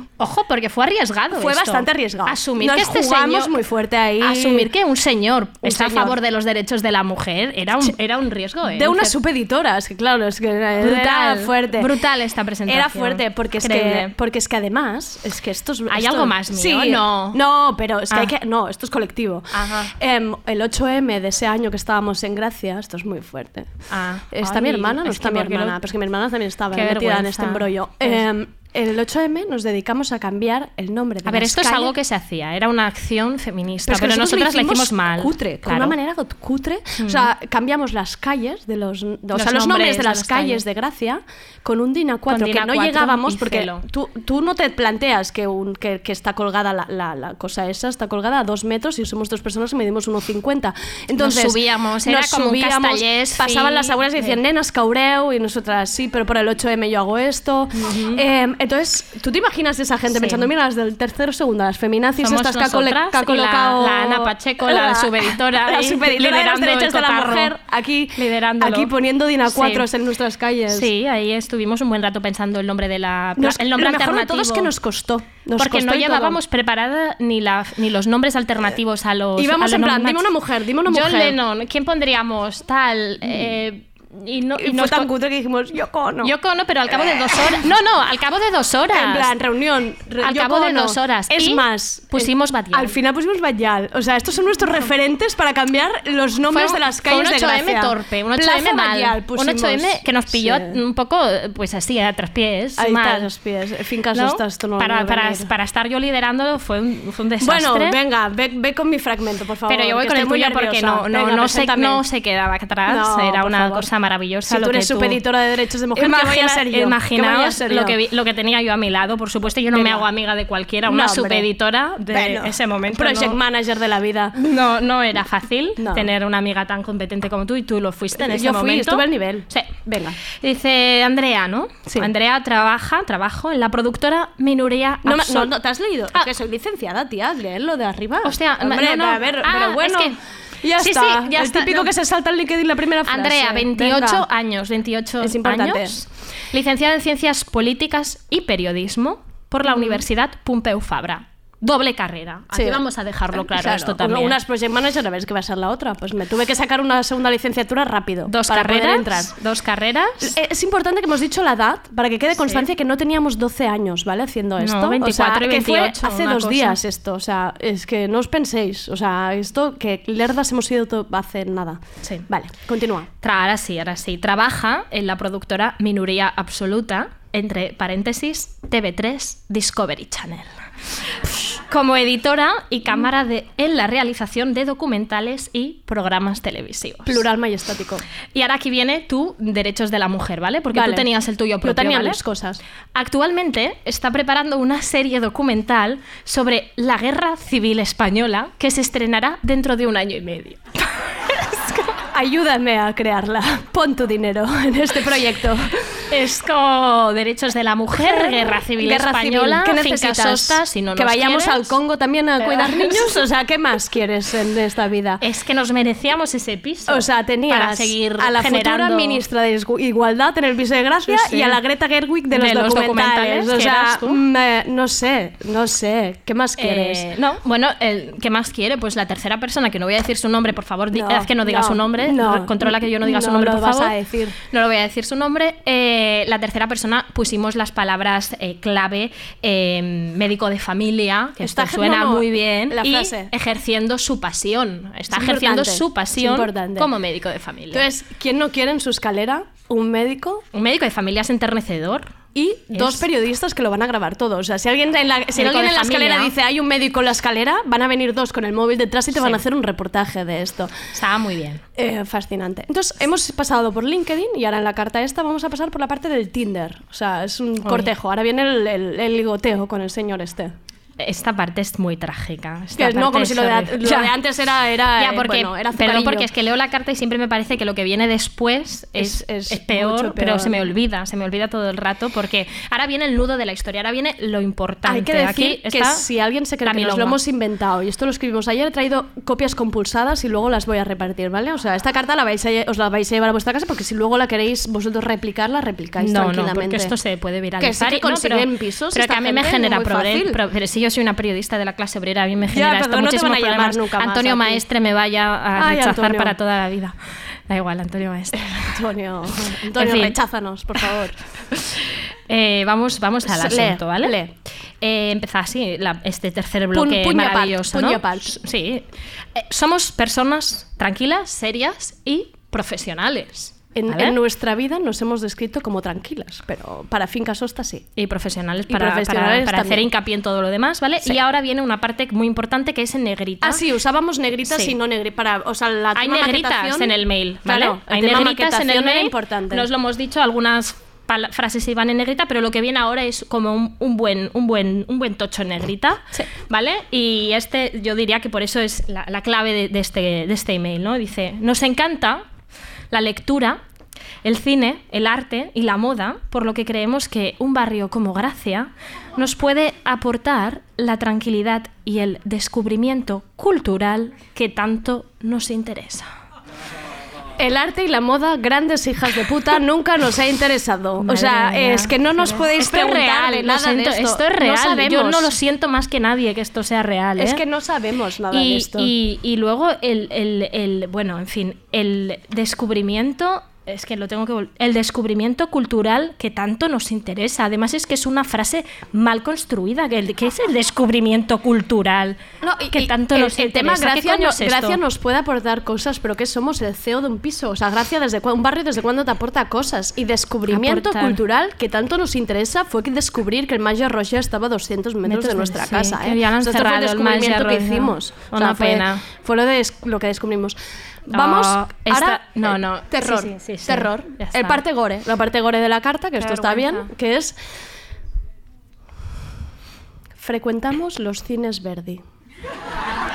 Ojo, porque fue arriesgado. Fue esto. bastante arriesgado. Asumir Nos que este jugamos señor- muy fuerte ahí. Asumir que un señor está señor. a favor de los derechos de la mujer era un, era un riesgo. ¿eh? De una Cer- supeditora, es que claro, es que era- era Brutal, fuerte. brutal esta presentación. Era fuerte, porque es, que, Increíble. porque es que además, es que esto es... ¿Hay esto- algo más mío? Sí, No. No, pero es que Ah. hay que... No, esto es colectivo. Ajá. Em, el 8M de ese año que estábamos en Gracia, esto es muy fuerte. Ah. ¿Está Ay, mi hermana? No es está que mi porque lo- hermana, pero es que mi hermana también estaba Qué metida en vergüenza. este embrollo. Es- Em, el 8M nos dedicamos a cambiar el nombre de A ver, las esto es algo calles- que se hacía, era una acción feminista, Em, es que pero, nosotras lo la hicimos mal. Cutre, con claro. Mm. una manera got- cutre. O sea, cambiamos las calles de los, de- o Los sea, los nombres nombres de de las las calles calles. de Gracia con un Dina 4 Dina que no 4 llegábamos y porque celo. tú, tú no te planteas que, un, que, que está colgada la, la- la cosa esa, está colgada a dos metros y somos dos personas que medimos 1,50. Entonces subíamos, era nos como un subíamos, castellers, pasaban sí, las abuelas y decían, sí. nenas, caureu, y nosotras, sí, pero por el 8M yo hago esto. Eh, entonces, ¿tú te imaginas esa gente Sí. pensando, mira, las del tercer o segundo, las feminazis, Somos estas que ha cole- nosotras que ha y la- colocado... la Ana Pacheco, la subeditora La ahí, subeditora de los liderando el derechos de la cotarro. mujer, aquí, Liderándolo. aquí poniendo Sí. dinacuatros en nuestras calles. Sí, ahí estuvimos un buen rato pensando el nombre de la Nos- el nombre lo mejor de alternativo. todo es que nos costó. Nos porque costó no y todo. llevábamos preparada ni la ni los nombres alternativos a los Íbamos a los en plan, nombres dime una machos. mujer, dime una mujer. John Lennon, ¿quién pondríamos tal eh, y no Y, y fue nos tan co- cutre que dijimos, yo cono. Yo cono, pero al cabo de dos horas. No, no, al cabo de dos horas. En plan, reunión. re- Al yo cabo de cono. dos horas. Es Y más. pusimos eh, Badial. Al final pusimos Badial. O sea, estos son nuestros referentes para cambiar los nombres Fue- de las fue calles de un 8M Gracia. torpe, un Plaza 8M Badial mal. Un pusimos. 8M que nos pilló Sí. un poco, pues así, a traspiés. Ahí mal. está, los pies. Fincas ¿no? estas, esto no lo para, veo para, venir. para estar yo liderándolo fue un, fue un desastre. Bueno, venga, ve, ve con mi fragmento, por favor. Pero yo voy que con el estoy muy tuyo porque nerviosa. no, no, Venga, no, se, preséntame. no se quedaba atrás, No, era por una favor. cosa maravillosa. Si lo tú eres que tú- subeditora de derechos de mujer, ¿qué voy a Imagina- hacer yo? ¿Qué imaginaos voy a hacer lo, yo? que vi- lo que tenía yo a mi lado, por supuesto, yo no me Venga. hago amiga de cualquiera, No, una hombre. subeditora de Bueno, ese momento. project no- manager de la vida. No, no era fácil No. tener una amiga tan competente como tú y tú lo fuiste en ese Yo fui, momento. estuve al nivel. Sí. Venga. Dice Andrea, ¿no? Sí. Andrea trabaja, trabajo en la productora Minoría No, me- no, Absol- no, ¿te has leído? Ah. Que soy licenciada, tía, leen lo de arriba. Hostia, no, Hombre, no, no. a ver, Ah, pero bueno. es que- Ya Sí, está. sí, ya el está, típico no. que se salta en LinkedIn la primera frase. Andrea, 28 Venga. años, 28 Es importante. años. Licenciada en Ciencias Políticas y Periodismo por la Universidad Pompeu Fabra. Doble carrera. Mm. Sí. Aquí vamos a dejarlo claro, esto uno- también. Unas project manager, a ver qué va a ser la otra. Pues me tuve que sacar una segunda licenciatura rápido. dos para poder carreras, entrar. dos carreras. Eh, Es importante que hemos dicho la edad para que quede constancia que no teníamos 12 años, ¿vale? Haciendo esto. O sea, 24 y que fue 28, hace una dos cosa. días esto. O sea, es que no os penséis. O sea, esto que lerdas hemos sido to- hace nada. Sí. Vale, continúa. Tra- ahora sí, ahora sí. Trabaja en la productora Minoría Absoluta, entre paréntesis, TV3 Discovery Channel. Como editora y cámara de, en la realización de documentales y programas televisivos. Plural majestático. Y ahora aquí viene tu derechos de la mujer, ¿vale? Porque Vale. tú tenías el tuyo Yo propio, tenía ¿vale? mis cosas. Actualmente está preparando una serie documental sobre la Guerra Civil Española que se estrenará dentro de un año y medio. Ayúdame a crearla. Pon tu dinero en este proyecto. Es como derechos de la mujer, Guerra Civil Guerra civil. Española, ¿Qué fincas necesitas? hostas, si no que nos vayamos quieres. al Congo también a cuidar niños. O sea, ¿qué más quieres en esta vida? Es que nos merecíamos ese piso. O sea, tenías para seguir a la generando... futura ministra de Isgu- Igualdad en el Piso de Gracia Sí, sí. y a la Greta Gerwig de los De los documentales. documentales, o que sea, eras tú. mm, eh, no sé, no sé. ¿Qué más quieres? Eh, no, bueno, el, ¿qué más quiere? Pues la tercera persona, que no voy a decir su nombre, por favor, di- No, haz que no diga no, su nombre, no, re- controla que yo no diga su no nombre, lo por vas favor. a decir. No lo voy a decir su nombre. Eh, la tercera persona pusimos las palabras eh, clave, eh, médico de familia, que Está esto gen- suena no, no, muy bien, la y frase. ejerciendo su pasión. Está Es ejerciendo importante, su es pasión importante. como médico de familia. Entonces, ¿quién no quiere en su escalera un médico un médico de familia es enternecedor. y dos Es- periodistas que lo van a grabar todo? O sea, si alguien en la, si Médico alguien de en la escalera familia. dice hay un médico en la escalera, van a venir dos con el móvil detrás y te van a hacer un reportaje de esto. Estaba muy bien. Eh, fascinante. Entonces, hemos pasado por LinkedIn y ahora en la carta esta vamos a pasar por la parte del Tinder. O sea, es un cortejo. Ahora viene el, el- el ligoteo con el señor este. Esta parte es muy trágica. esta Que no, parte como es si lo de, a- horrible. lo de antes era, era, Ya, eh, porque, bueno, era perdón, azucarillo. porque es que leo la carta y siempre me parece que lo que viene después es, Es- es es peor, mucho pero peor. se me olvida, se me olvida todo el rato porque ahora viene el nudo de la historia, ahora viene lo importante. Hay que decir Aquí que está si alguien se cree la que nos lo milonga. hemos inventado y esto lo escribimos ayer, he traído copias compulsadas y luego las voy a repartir, ¿vale? O sea, esta carta la vais a lle- os la vais a llevar a vuestra casa porque si luego la queréis vosotros replicarla, replicáis No, no, tranquilamente. porque esto se puede viralizar. Que sí que y- no, pero- consiguen pisos Pero que esta a mí me gente, genera muy problemas. fácil. Pero, pero si yo soy una periodista de la clase obrera, a mí me genera esto pero no te van a muchísimos llamar problemas. nunca más Antonio aquí. Maestre me vaya a Ay, rechazar Antonio. para toda la vida. Da igual, Antonio Maestre. Antonio, Antonio En fin. recházanos, por favor. Eh, vamos, vamos al Pues Lee, asunto, ¿vale? lee. Eh, empezá así la- este tercer bloque puño apart, maravilloso, puño ¿no? apart. S- Sí. Eh, somos personas tranquilas, serias y profesionales. En, ¿vale? en nuestra vida nos hemos descrito como tranquilas, pero para fincas hostas sí. Y profesionales Y para, para- profesionales para hacer también. hincapié en todo lo demás, ¿vale? Y ahora viene una parte muy importante que es en negrita. Ah, sí, usábamos negritas Sí. y no negritas. Para, o sea, la Hay tema negritas maquetación- en el mail, ¿vale? Claro, el Hay tema negritas en el maquetación era mail. importante. Nos lo hemos dicho, algunas pala- frases iban en negrita, pero lo que viene ahora es como un, un buen, un buen, un buen tocho en negrita, Sí. ¿vale? Y este, yo diría que por eso es la, la clave de, de este, de este email, ¿no? Dice, nos encanta la lectura, el cine, el arte y la moda, por lo que creemos que un barrio como Gracia nos puede aportar la tranquilidad y el descubrimiento cultural que tanto nos interesa. El arte y la moda, grandes hijas de puta, nunca nos ha interesado. o Madre sea, mía. es que no nos podéis Esto es preguntar real, de lo nada de siento, esto. es real. No sabemos. Yo no lo siento más que nadie que esto sea real. Es ¿eh? que no sabemos nada de y, esto. y- y luego el, el- el- bueno, en fin, el descubrimiento. Es que lo tengo que. vol- El descubrimiento cultural que tanto nos interesa. Además, es que es una frase mal construida. que el- ¿Qué es el descubrimiento cultural No, y- que y tanto el, nos el tema interesa? ¿Qué Gracia, coño no- es esto? Gracia nos puede aportar cosas, pero que somos el CEO de un piso. O sea, Gracia, desde cua- un barrio, ¿desde cuándo te aporta cosas? Y descubrimiento Aportar. cultural que tanto nos interesa fue que descubrir que el Mayo Roja estaba a 200 metros, Metros de de- nuestra sí, casa. que ¿eh? habían O sea, esto fue cerrado el Mayo descubrimiento que Roja. hicimos. Una fue- pena. Fue, lo, de, lo que descubrimos. Vamos. Ah, esta- ahora, no, eh, no. Sí, Terror. sí, sí, sí. terror. Ya está. El parte gore. La parte gore de la carta, que Qué esto está bien, vergüenza. que es. Frecuentamos los cines Verdi.